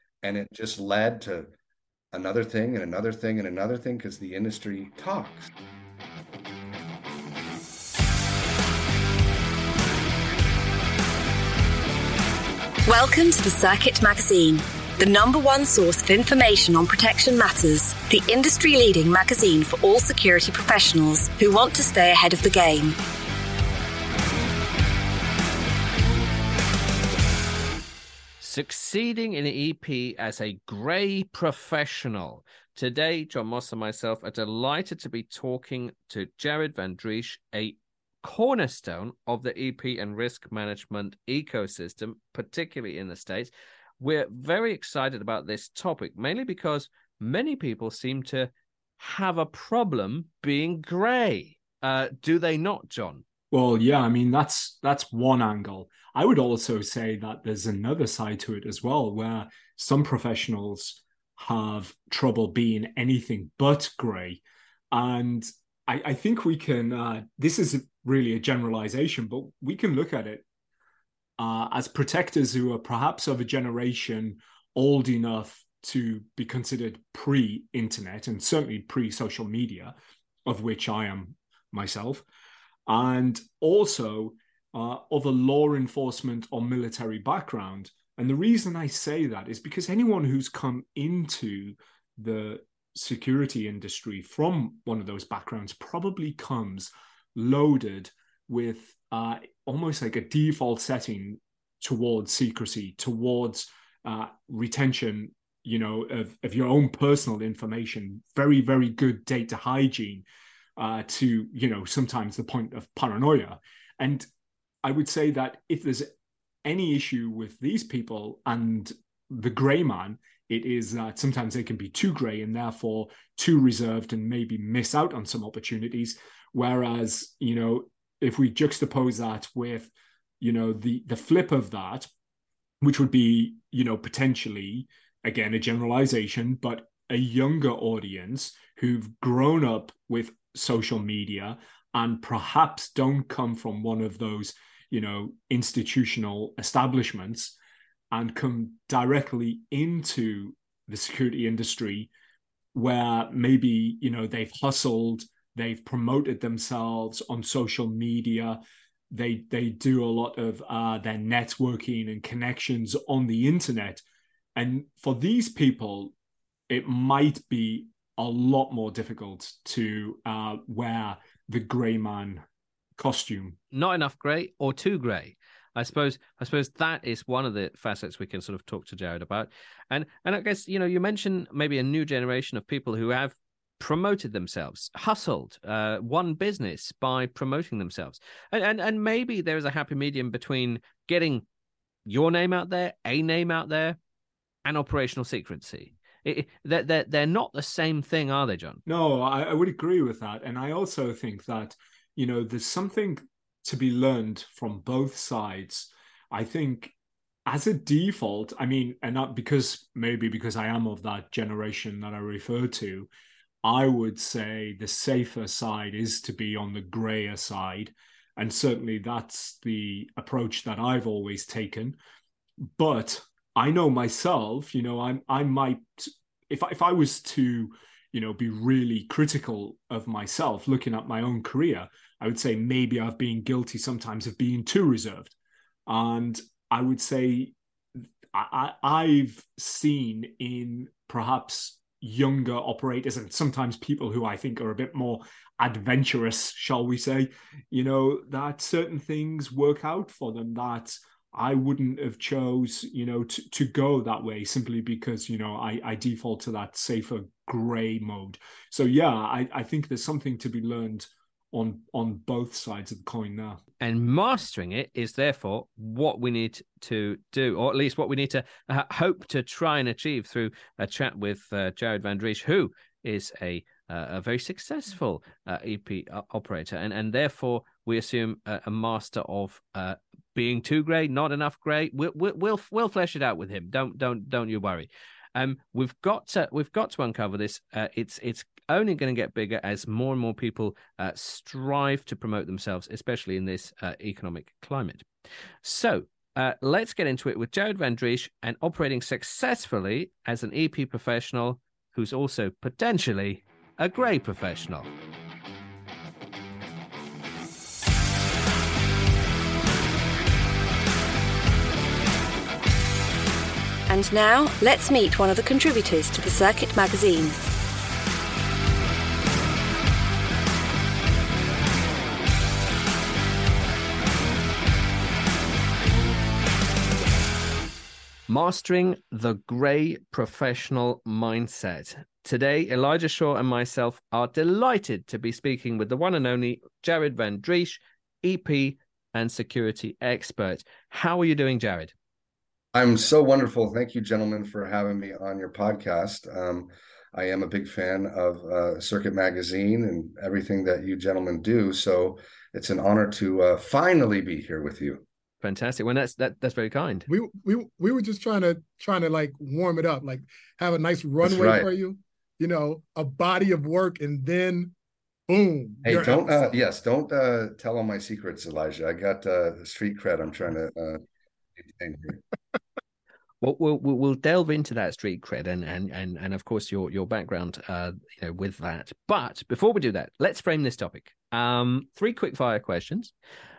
And it just led to another thing and another thing and another thing because the industry talks. Welcome to the Circuit Magazine, the number one source of information on protection matters, the industry leading magazine for all security professionals who want to stay ahead of the game. Succeeding in EP as a grey professional. Today, Jon Moss and myself are delighted to be talking to Jared Van Driessche, a cornerstone of the EP and risk management ecosystem, particularly in the States. We're very excited about this topic, mainly because many people seem to have a problem being grey. Uh, do they not, Jon? Well, yeah, I mean that's that's one angle. I would also say that there's another side to it as well, where some professionals have trouble being anything but grey, and I, I think we can. Uh, this is really a generalization, but we can look at it uh, as protectors who are perhaps of a generation old enough to be considered pre internet and certainly pre social media, of which I am myself, and also uh, of a law enforcement or military background. And the reason I say that is because anyone who's come into the security industry from one of those backgrounds probably comes loaded with uh, almost like a default setting towards secrecy, towards uh, retention, you know, of, of your own personal information, very, very good data hygiene uh, to, you know, sometimes the point of paranoia. And I would say that if there's any issue with these people and the gray man, it is that sometimes they can be too gray and therefore too reserved and maybe miss out on some opportunities. Whereas, you know, if we juxtapose that with, you know, the the flip of that, which would be, you know, potentially again a generalization, but a younger audience who've grown up with social media and perhaps don't come from one of those, you know, institutional establishments and come directly into the security industry where maybe, you know, they've hustled They've promoted themselves on social media. They they do a lot of uh, their networking and connections on the internet. And for these people, it might be a lot more difficult to uh, wear the grey man costume. Not enough grey or too grey. I suppose I suppose that is one of the facets we can sort of talk to Jared about. And and I guess you know you mentioned maybe a new generation of people who have promoted themselves, hustled, uh, won business by promoting themselves, and, and and maybe there is a happy medium between getting your name out there, a name out there, and operational secrecy. It, they're, they're, they're not the same thing, are they, Jon? No, I, I would agree with that, and I also think that you know there's something to be learned from both sides. I think as a default, I mean, and not because maybe because I am of that generation that I refer to, I would say the safer side is to be on the grayer side. And certainly that's the approach that I've always taken. But I know myself, you know, I'm I might if I, if I was to, you know, be really critical of myself, looking at my own career, I would say maybe I've been guilty sometimes of being too reserved, and I would say I, I've seen in perhaps younger operators and sometimes people who I think are a bit more adventurous, shall we say, you know, that certain things work out for them that I wouldn't have chose, you know, to, to go that way simply because, you know, I, I default to that safer gray mode. So yeah, I, I think there's something to be learned on on both sides of the coin now. And mastering it is therefore what we need to do, or at least what we need to uh, hope to try and achieve through a chat with uh, Jared Van Driessche, who is a uh, a very successful uh, EP operator, and and therefore we assume a, a master of uh, being too great, not enough great. We'll, we'll we'll we'll flesh it out with him. Don't don't don't you worry. Um, we've got to we've got to uncover this. Uh, it's it's only going to get bigger as more and more people uh, strive to promote themselves, especially in this uh, economic climate. So. Uh, let's get into it with Jared Van Driessche and operating successfully as an EP professional who's also potentially a grey professional. And now, let's meet one of the contributors to the Circuit magazine. Mastering the Grey Professional Mindset. Today, Elijah Shaw and myself are delighted to be speaking with the one and only Jared Van Driessche, EP and security expert. How are you doing, Jared? I'm so wonderful. Thank you, gentlemen, for having me on your podcast. Um, I am a big fan of uh, Circuit Magazine and everything that you gentlemen do. So it's an honor to uh, finally be here with you. Fantastic. Well, that's that, that's very kind. We we we were just trying to trying to like warm it up, like have a nice runway right. for you. You know, a body of work, and then boom. Hey, don't uh, yes, don't uh, tell all my secrets, Elijah. I got uh, street cred. I'm trying to uh, maintain here. Well, we'll we'll delve into that street cred and and and and of course your your background, uh, you know, with that. But before we do that, let's frame this topic. Um, three quick fire questions.